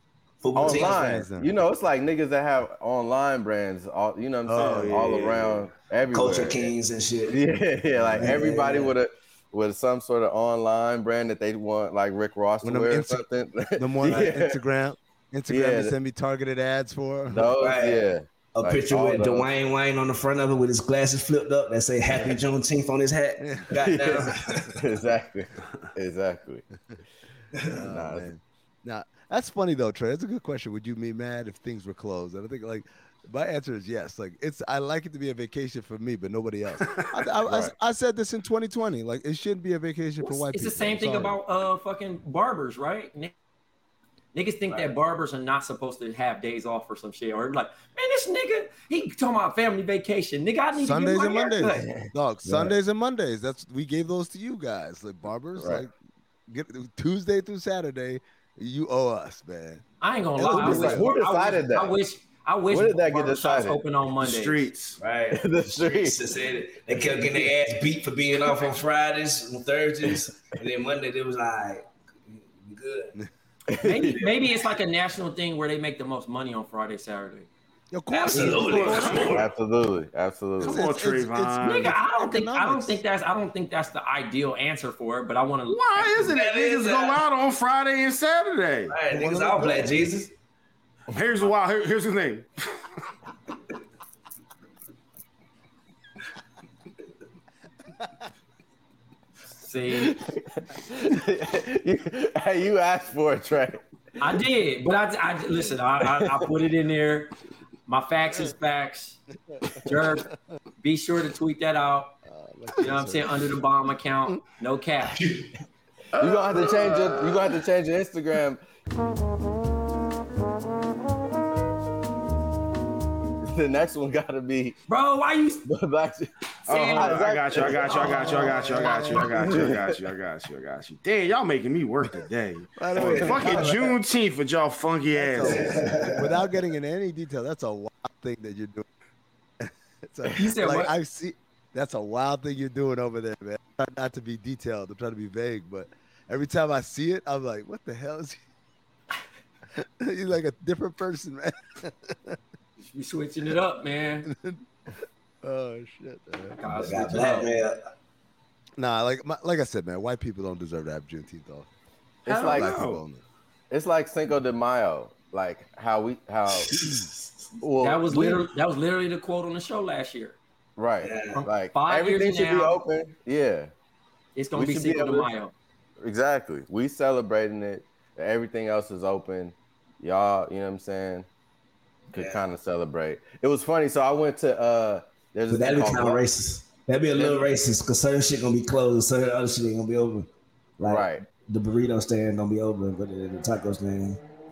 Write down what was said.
Football team. online, you know, it's like niggas that have online brands, all you know what I'm Oh, saying, yeah, all yeah, around everywhere. Culture Kings and shit. Yeah, yeah, like Yeah, everybody yeah. with a with some sort of online brand that they want, like Rick Ross to When them wear or Insta- something. the one on yeah, Instagram, Instagram, Yeah, they send me targeted ads for. those, Right. yeah. A Like, picture with those. Dwayne Wayne on the front of it with his glasses flipped up that say Happy Juneteenth on his hat. Goddamn. exactly, exactly. Oh, Nah, man. Nah, that's funny though, Trey. That's a good question. Would you be mad if things were closed? And I think like my answer is yes. Like it's I like it to be a vacation for me, but nobody else. I, I, I- Right. I said this in 2020. Like it shouldn't be a vacation for white people. it's people. the same I'm thing sorry. about uh fucking barbers, right? Niggas think that barbers are not supposed to have days off or some shit, or like, man, this nigga, he talking about family vacation. Nigga, I need Sundays to and Mondays. haircut. Dog, Sundays and Mondays. That's we gave those to you guys. Like barbers, Right. like get Tuesday through Saturday, you owe us, man. I ain't gonna Who lie. I decided- wish- who I wish- that? I wish. I wish. Where did that get barber shops decided? Open on The Monday. streets. Right. The streets. They said they kept getting their ass beat for being off on Fridays and Thursdays, and then Monday they was like, good." Maybe, maybe it's like a national thing where they make the most money on Friday, Saturday. Of course. Absolutely. Of course it is. absolutely, absolutely. Come on, Trayvon. Nigga, I don't think I don't think that's I don't think that's the ideal answer for it. But I want to. Why isn't it? Niggas is go a- out on Friday and Saturday. Right, niggas all black Jesus. Here's the wild. Here, here's the name. See, you, hey, you asked for it, Trey. I did, but I, I listen. I, I, I put it in there. My facts is facts. Jerv, be sure to tweet that out. You know what I'm saying? Under the Bomm account, no cap. You gonna have to change your. You gonna have to change your Instagram. The next one gotta be Bro, why you Black. Oh, hold on. I Exactly. got you. I got you. I got you. I got you. I got you. I got you. I got you. I got you. I got you. Damn, y'all making me work today. By Fucking Juneteenth with y'all funky asses. without getting into any detail, that's a wild thing that you're doing. it's a, You said like what? I see. That's a wild thing you're doing over there, man. Try not to be detailed. I'm trying to be vague, but every time I see it, I'm like, "What the hell is he?" He's like a different person, man. you switching it up, man? oh shit. man. Gotta Got switch it up. blackmail. Nah, like my, like I said, man, white people don't deserve to have Juneteenth off. It's like no. it's like Cinco de Mayo. Like how we how. Well, That was literally that was literally the quote on the show last year. right. Yeah. Like Five years everything should be now. open. Yeah. It's gonna We be should be Cinco de Mayo. Exactly. We celebrating it. Everything else is open. Y'all, you know what I'm saying? Could Yeah. kind of celebrate. It was funny. So I went to uh there's But that'd be kind of racist. That'd be a little racist because certain shit gonna be closed, certain other shit ain't gonna be open. Like Right. the burrito stand gonna be open, but the, the taco stand.